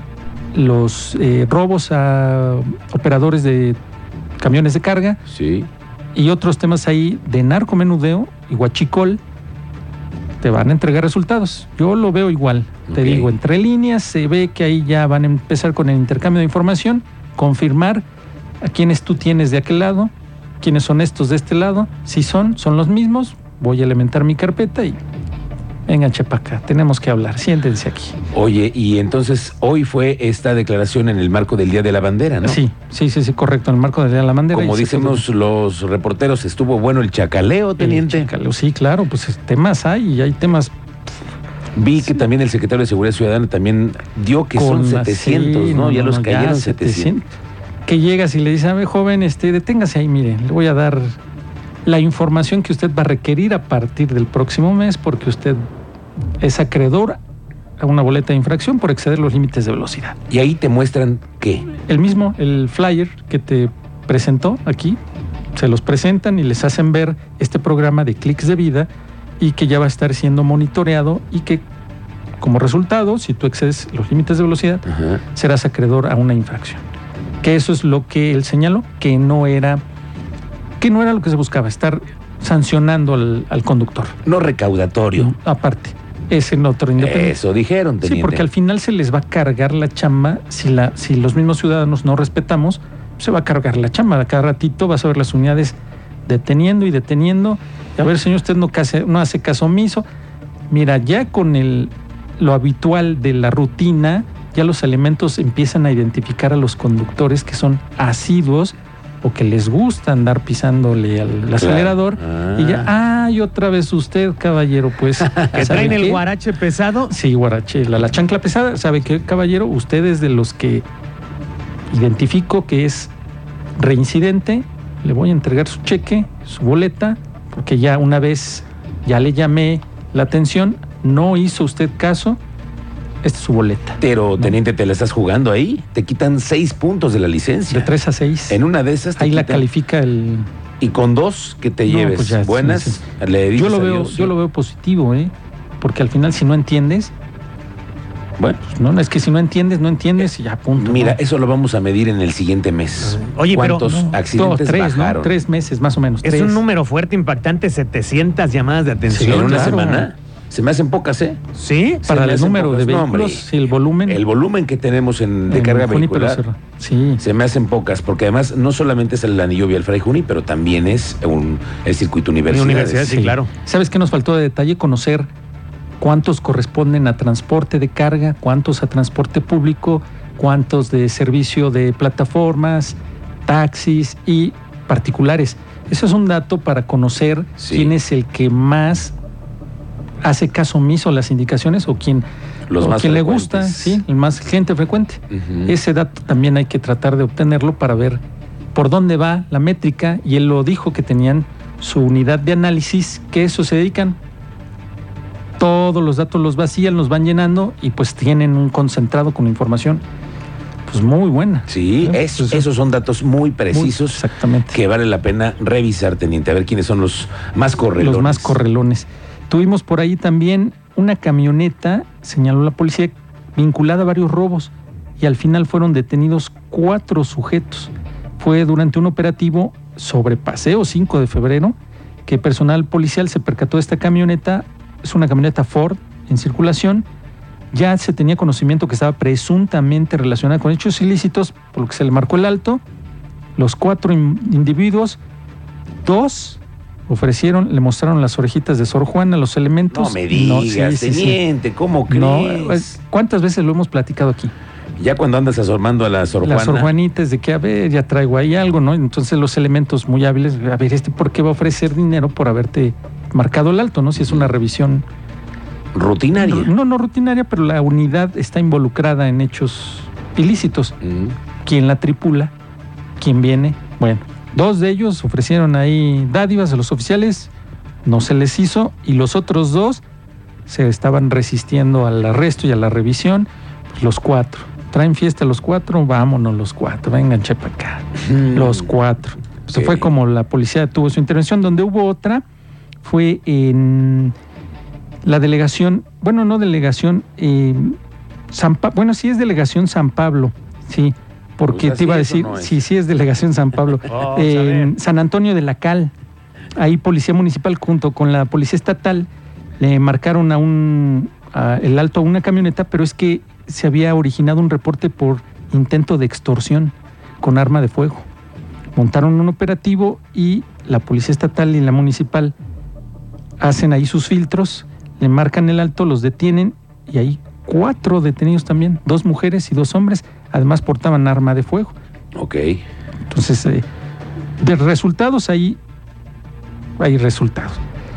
los eh, robos a operadores de camiones de carga Sí. y otros temas ahí de narcomenudeo y huachicol te van a entregar resultados. Yo lo veo igual. Te digo, entre líneas se ve que ahí ya van a empezar con el intercambio de información, confirmar a quienes tú tienes de aquel lado, quiénes son estos de este lado. Si son, son los mismos, voy a elementar mi carpeta y vengan, chepaca, tenemos que hablar, siéntense aquí. Oye, y entonces hoy fue esta declaración en el marco del Día de la Bandera, ¿no? Sí, sí, sí, sí, correcto, en el marco de la bandera. Como decimos los reporteros, estuvo bueno el chacaleo, teniente. Eh, chécalo, Sí, claro, pues es- temas hay y hay temas Vi que también el secretario de Seguridad Ciudadana también dio que son con- 700, sí, ¿no? Ya los cayeron 700. Y ahí te muestran qué. El mismo, el flyer que te presentó aquí, se los presentan y les hacen ver este programa de clics de vida y que ya va a estar siendo monitoreado y que como resultado, si tú excedes los límites de velocidad, Ajá. serás acreedor a una infracción. Que eso es lo que él señaló, que no era, que no era lo que se buscaba, estar sancionando al, al conductor. No recaudatorio. Aparte, es en otro independiente. Eso dijeron, Sí, teniente. porque al final se les va a cargar la chamba si, la, si los mismos ciudadanos no respetamos, se va a cargar la chamba. Cada ratito vas a ver las unidades deteniendo y deteniendo. Y a ver, señor, usted no, case- no hace caso omiso. Mira, ya con el, lo habitual de la rutina, ya los elementos empiezan a identificar a los conductores que son asiduos o que les gusta andar pisándole al acelerador y ya, ay, otra vez usted, caballero, pues. ¿Que ¿sabe traen el qué? guarache pesado? Sí, guarache, la, la chancla pesada, ¿sabe qué, caballero? Usted es de los que identifico que es reincidente, le voy a entregar su cheque, su boleta, porque ya una vez ya le llamé la atención, no hizo usted caso, esta es su boleta. Pero, teniente, te la estás jugando ahí. Te quitan seis puntos de la licencia. De 3 a 6. En una de esas te Ahí la califica el... Y con dos que te No, lleves pues ya, sí, buenas, sí. le dices Yo lo veo, adiós, yo sí. lo veo positivo, ¿eh? Porque al final si no entiendes, Bueno, pues no, es que si no entiendes, no entiendes y ya punto. mira, ¿no? eso lo vamos a medir en el siguiente mes. Oye, pero- ¿Cuántos No, accidentes tres, ¿no? bajaron? Tres meses más o menos. Es tres. un número fuerte, impactante, 700 llamadas de Sí, atención. en una claro. semana. Se me hacen pocas, ¿eh? ¿Sí? Para el número de. No, vehículos, sí, el volumen. El volumen que tenemos en, de en carga Junípero vehicular Serra. Sí. se me hacen pocas, porque además no solamente es el anillo vial Fray Juni, pero también es un, el circuito universidad. Universidad, sí, claro. ¿Sabes qué nos faltó de detalle? Conocer cuántos corresponden a transporte de carga, cuántos a transporte público, cuántos de servicio de plataformas, taxis y particulares. Eso es un dato para conocer Sí. quién es el que más hace caso omiso a las indicaciones o quién, Los o más quién le gusta, sí, el más gente frecuente. Ese dato también hay que tratar de obtenerlo para ver por dónde va la métrica y él lo dijo que tenían su unidad de análisis, que eso se dedican. Todos los datos los vacían, los van llenando y pues tienen un concentrado con información pues muy buena. Sí, ¿Eh? es- Pues, esos son datos muy muy- precisos exactamente. que vale la pena revisar, teniente, a ver quiénes son los más correlones. Los más correlones. Tuvimos por ahí también una camioneta, señaló la policía, vinculada a varios robos y al final fueron detenidos cuatro sujetos. Fue durante un operativo sobre Paseo 5 de febrero que personal policial se percató de esta camioneta. Es una camioneta Ford en circulación. Ya se tenía conocimiento que estaba presuntamente relacionada con hechos ilícitos, por lo que se le marcó el alto. Los cuatro in- individuos, dos ofrecieron, le mostraron las orejitas de Sor Juana, los elementos. No me digas, sí, sí, ¿cómo No, crees? eh, ¿Cuántas veces lo hemos platicado aquí? ya cuando andas asomando a la Sor Juana, Sor Juanitas de que, a ver, ya traigo ahí algo, ¿no? Entonces los elementos muy hábiles, a ver, ¿este por qué va a ofrecer dinero por haberte marcado el alto, ¿no? Si es una revisión rutinaria. No, no rutinaria, pero la unidad está involucrada en hechos ilícitos. Mm. ¿Quién la tripula? ¿Quién viene? Bueno, dos de ellos ofrecieron ahí dádivas a los oficiales, no se les hizo, y los otros dos se estaban resistiendo al arresto y a la revisión, pues los cuatro. Traen fiesta los cuatro, vámonos los cuatro, vengan, chepa acá. Los cuatro. Ok. fue como la policía tuvo su intervención, donde hubo otra, fue en la delegación, bueno, no delegación, eh, San Pa- bueno, sí es delegación San Pablo, sí, porque Pues te iba a decir, no sí, sí es delegación San Pablo, en ver. San Antonio de la Cal, ahí policía municipal junto con la policía estatal le marcaron a un a el alto a una camioneta, pero es que se había originado un reporte por intento de extorsión con arma de fuego. Montaron un operativo y la policía estatal y la municipal hacen ahí sus filtros, le marcan el alto, los detienen y hay cuatro detenidos también, dos mujeres y dos hombres, además portaban arma de fuego. Ok. Entonces, eh, de resultados ahí hay resultados.